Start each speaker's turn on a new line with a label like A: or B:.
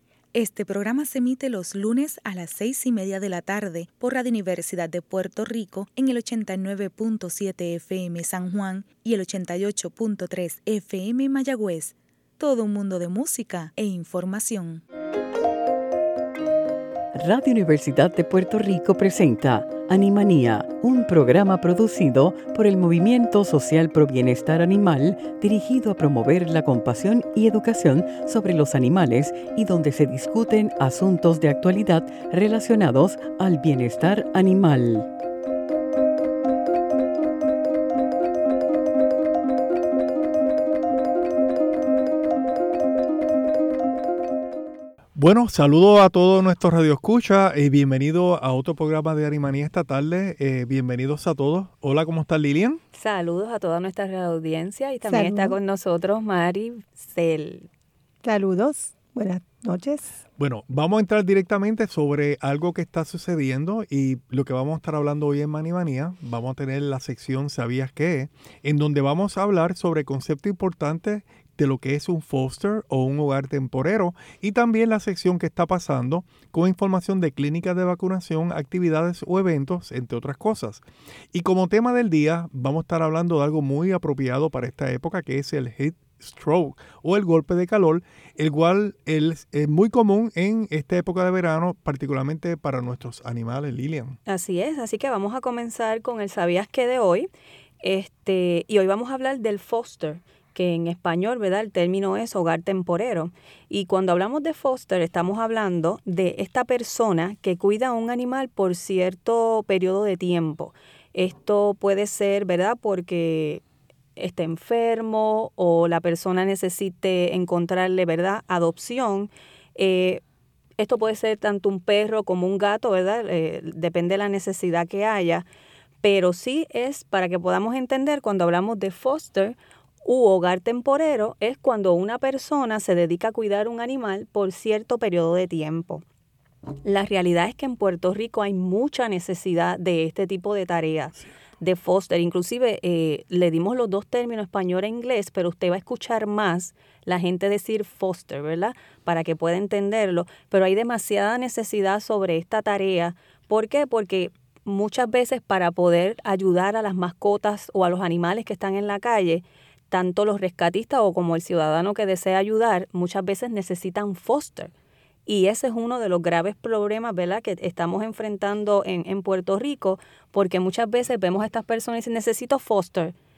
A: Este programa se emite los lunes a las seis y media de la tarde por Radio Universidad de Puerto Rico en el 89.7 FM San Juan y el 88.3 FM Mayagüez. Todo un mundo de música e información.
B: Radio Universidad de Puerto Rico presenta Animanía, un programa producido por el Movimiento Social Pro Bienestar Animal dirigido a promover la compasión y educación sobre los animales y donde se discuten asuntos de actualidad relacionados al bienestar animal.
C: Bueno, saludo a todos nuestros radioescuchas y bienvenido a otro programa de Animanía esta tarde. Eh, bienvenidos a todos. Hola, ¿cómo está Lilian?
D: Saludos a toda nuestra audiencia y también está con nosotros Mari Cel.
E: Saludos, buenas noches.
C: Bueno, vamos a entrar directamente sobre algo que está sucediendo y lo que vamos a estar hablando hoy en Manimanía. Vamos a tener la sección ¿Sabías qué? En donde vamos a hablar sobre conceptos importantes de lo que es un foster o un hogar temporero y también la sección que está pasando con información de clínicas de vacunación, actividades o eventos, entre otras cosas. Y como tema del día vamos a estar hablando de algo muy apropiado para esta época que es el heat stroke o el golpe de calor, el cual es muy común en esta época de verano, particularmente para nuestros animales, Lilian.
D: Así es, así que vamos a comenzar con el sabías que de hoy. Este, y hoy vamos a hablar del foster que en español, ¿verdad? El término es hogar temporero. Y cuando hablamos de foster, estamos hablando de esta persona que cuida a un animal por cierto periodo de tiempo. Esto puede ser, ¿verdad? Porque está enfermo o la persona necesite encontrarle, ¿verdad? Adopción. Eh, esto puede ser tanto un perro como un gato, ¿verdad? Eh, depende de la necesidad que haya. Pero sí es para que podamos entender cuando hablamos de foster u hogar temporero es cuando una persona se dedica a cuidar un animal por cierto periodo de tiempo. La realidad es que en Puerto Rico hay mucha necesidad de este tipo de tareas de foster. Inclusive eh, le dimos los dos términos español e inglés, pero usted va a escuchar más la gente decir foster, ¿verdad? Para que pueda entenderlo. Pero hay demasiada necesidad sobre esta tarea. ¿Por qué? Porque muchas veces para poder ayudar a las mascotas o a los animales que están en la calle, tanto los rescatistas o como el ciudadano que desea ayudar muchas veces necesitan foster. Y ese es uno de los graves problemas ¿verdad? que estamos enfrentando en, en Puerto Rico, porque muchas veces vemos a estas personas y dicen, necesito foster.